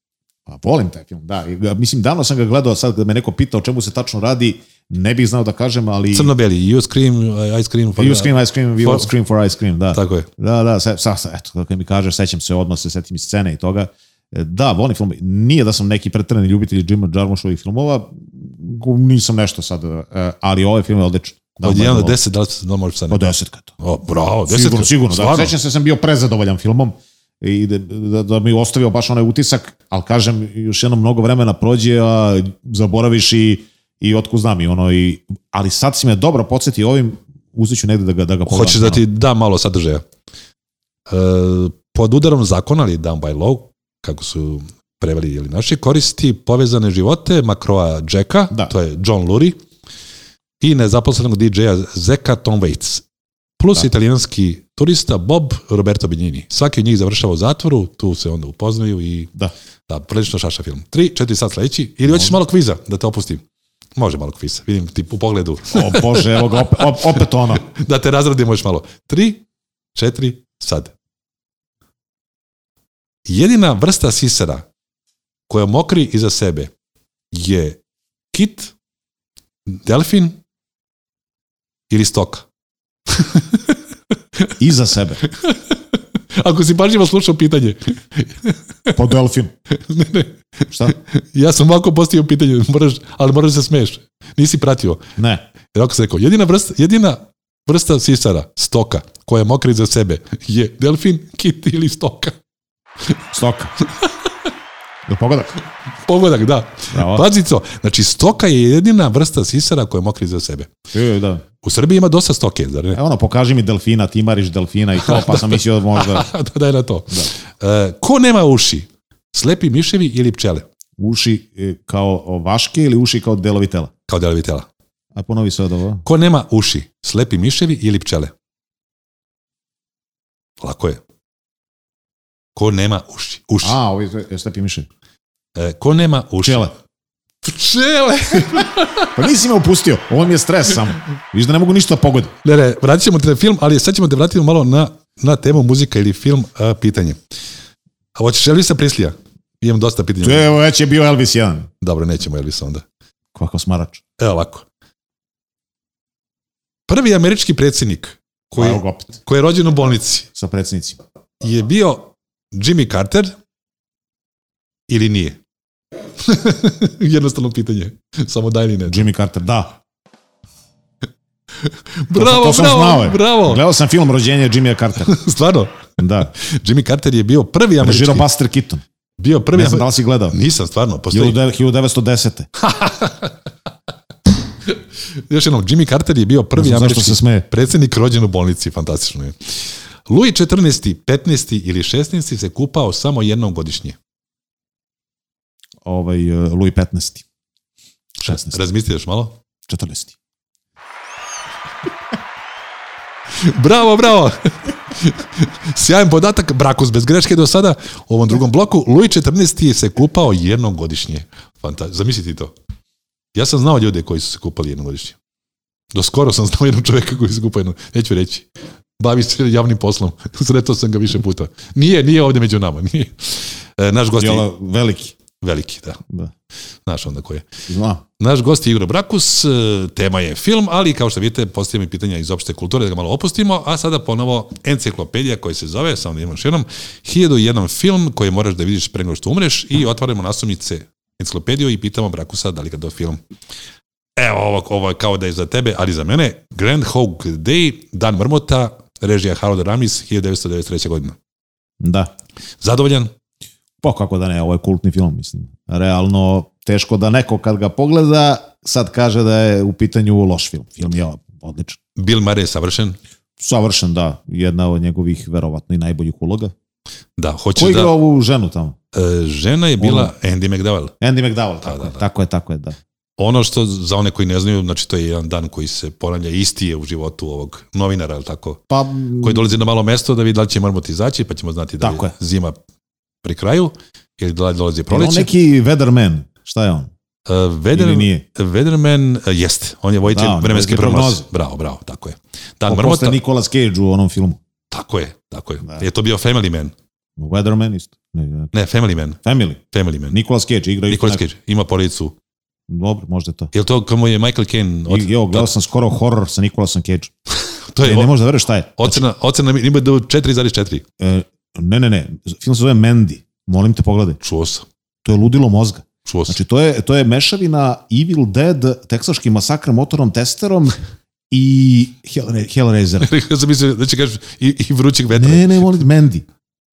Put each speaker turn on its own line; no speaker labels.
Pa volim taj film, da. I ga- Mislim, davno sam ga gledao, sad kad me neko pita o čemu se tačno radi, ne bih znao da kažem, ali...
Crno-beli, You Scream, I- Ice Cream.
You scream, ice cream, we
For-
all scream for ice cream, da.
Tako je.
Da, da, sa, sa, sa, eto, kako mi kažeš, sećam se odmah, se setim i scene i toga. E, Da, volim film. Nije da sam neki pretrani ljubitelj Jima Jarmushovih filmova, gu- nisam nešto sad, e, ali ovaj film je odličan. Da,
Od
moj
1 do
Bog.
10, da li se da možeš sad?
Pa desetka to.
O, bravo, desetka.
Sigurno, sigurno. Da,
Stvarno?
sećam se da sam bio prezadovoljan filmom i da, da, da mi je ostavio baš onaj utisak, ali kažem, još jedno mnogo vremena prođe, a zaboraviš i, i otku znam i ono, i, ali sad si me dobro podsjetio ovim, uzet ću negde da ga, da ga pogledam.
Hoćeš da ti da malo sadržaja. E, pod udarom zakona, ali down by law, kako su preveli ili naši, koristi povezane živote Makroa Jacka,
Da.
to je John Lurie, i nezaposlenog DJ-a Zeka Tom Waits. Plus
Da.
italijanski turista Bob Roberto Benigni. Svaki od njih završava u zatvoru, tu se onda upoznaju i
Da.
da prilično šaša film. Tri, četiri sat sledeći. Ili hoćeš malo kviza da te opustim? Može malo kviza, vidim ti u pogledu.
ono. O Bože, evo ga, opet, op- opet ono.
da te razradimo još malo. Tri, četiri, sad. Jedina vrsta sisara koja mokri iza sebe je kit, delfin ili stoka.
Iza sebe.
Ako si pažljivo slušao pitanje,
Po delfin.
ne, ne,
Šta?
ja sam ovako postavio pitanje, moraš, ali moraš da se smeješ. Nisi pratio.
Ne.
Jer ako sam rekao, jedina vrsta, jedina vrsta sisara, stoka, koja mokri iza sebe je delfin, kit ili stoka.
Stoka. Da pogodak.
Pogodak, da.
Bravo.
Pazi to. Znači, stoka je jedina vrsta sisara koja mokri za sebe.
E, da.
U Srbiji ima dosta stoke, zar ne?
E, ono, pokaži mi delfina, ti mariš delfina i to, pa sam mislio možda
da, daj na to. E, ko nema uši? Slepi miševi ili pčele?
uši e, kao vaške ili uši kao delovi tela.
Kao delovi tela.
A ponovi sad ovo.
Ko nema uši? Slepi miševi ili pčele? Lako je. Ko nema uši? Uši.
A, ovi, to- šta pimiše?
E, ko nema uši?
Pčele.
Pčele!
Pa nisi me opustio, ovo mi je stres samo. Viš da ne mogu ništa pogodim.
Ne, ne, vratit ćemo te na film, ali sad ćemo te vratiti malo na, na temu muzika ili film a, pitanje. A hoćeš Elvisa Prislija? Imam dosta pitanja.
To je, evo, već je bio Elvis 1.
Dobro, nećemo Elvisa onda.
Kako smarač.
Evo ovako. Prvi američki predsjednik koji,
Evo ga opet,
koji je rođen u bolnici
sa predsjednicima.
je bio Jimmy Carter ili nije? Jednostavno pitanje. Samo daj ili ne.
Jimmy Carter, da.
Bravo,
to sam
bravo,
znao, je.
bravo.
Gledao sam film Rođenje Jimmy Carter.
Stvarno,
Da.
Jimmy Carter je bio prvi američki.
Režirao Buster Keaton.
Bio prvi
Ne znam da li si gledao.
Nisam, stvarno. Postoji,
1910.
još jednom, Jimmy Carter je bio
Ne
prvi
znam zašto
američki
se smeje.
predsjednik rođen u bolnici, fantastično je. Louis XIV, 15. ili 16. se kupao samo jednom godišnje.
Ovaj, eh, Louis 15. 16.
Razmislite još malo.
40.
Bravo, bravo! Sjajan podatak, brakus bez greške do sada. U ovom drugom bloku, Louis XIV se kupao jednom godišnje. Fanta- Zamisliti to. Ja sam znao ljude koji su se kupali jednom godišnje. Do skoro sam znao jednog čovjeka koji se kupao jednom. Neću reći. Bavi se javnim poslom. Sretao sam ga više puta. Nije, nije ovdje među nama. Nije. E, Naš gost je
Jela, veliki.
veliki, da.
Da.
Znaš onda ko je.
Znam.
Naš gost je Igor Brakus, e, tema je film, ali kao što vidite, postavljamo i pitanja iz opšte kulture da ga malo opustimo, a sada ponovo enciklopedija koja se zove, samo da imam još jednom, 1001 film koji moraš da vidiš pre nego što umreš i otvaramo nasumnice enciklopediju i pitamo Brakusa da li ga do film. Evo, ovo, ovo je kao da je za tebe, ali za mene, Grand Hawk Day, Dan Mrmota, režija Harold Ramis, 1993. godina.
Da.
Zadovoljan?
Pa kako da ne, ovo je kultni film, mislim. Realno, teško da neko kad ga pogleda, sad kaže da je u pitanju loš film. Film je odličan.
Bill Murray je savršen?
Savršen, da. Jedna od njegovih, verovatno, i najboljih uloga.
Da, hoćeš
Ko igra
da...
ovu ženu tamo?
E, žena je bila Andy McDowell.
Andy McDowell, tako,
da,
je,
da.
tako je, tako je, da.
Ono što za one koji ne znaju, znači to je jedan dan koji se ponavlja, isti je u životu ovog novinara, ali tako,
Pa,
koji dolazi na malo mesto da vidi da li će mrmot izaći, pa ćemo znati da li
Tako
je
je.
zima pri kraju ili da li dolazi
je on
proleće.
neki weatherman, šta je on?
Uh,
Ili
Veder,
nije?
Vederman uh, jeste, on je vojitelj
Da, on je
vremenske
voditelj
prognoze.
prognoze.
Bravo, bravo, tako je. Dan
Pa
mrmota,
posle Nicolas Cage u onom filmu.
tako je, tako je.
Da.
Je to bio Family Man?
Weatherman isto. Ne, ne.
Ne, Family Man,
Family.
Family Man.
Nicolas Cage igra. isto
Nikolas
neko-
Cage, ima porodicu.
Dobro, možda je to.
Je li to kamo je Michael Caine?
I, evo, gledao sam skoro horror sa Nikolasom Cage.
to je
Ne, ne možeš da veruješ šta je.
ocena, ocena mi- ima do 4,4.
E, ne, ne, ne. Film se zove Mandy. Molim te pogledaj.
Čuo sam,
To je ludilo mozga.
čuo sam.
Znači, to je, to je mešavina Evil Dead, teksaški masakr motornom testerom i Hellra- Hellraiser.
ja sam mislio da će kažeš i, i vrućeg vetra.
Ne, ne, molim, Mandy.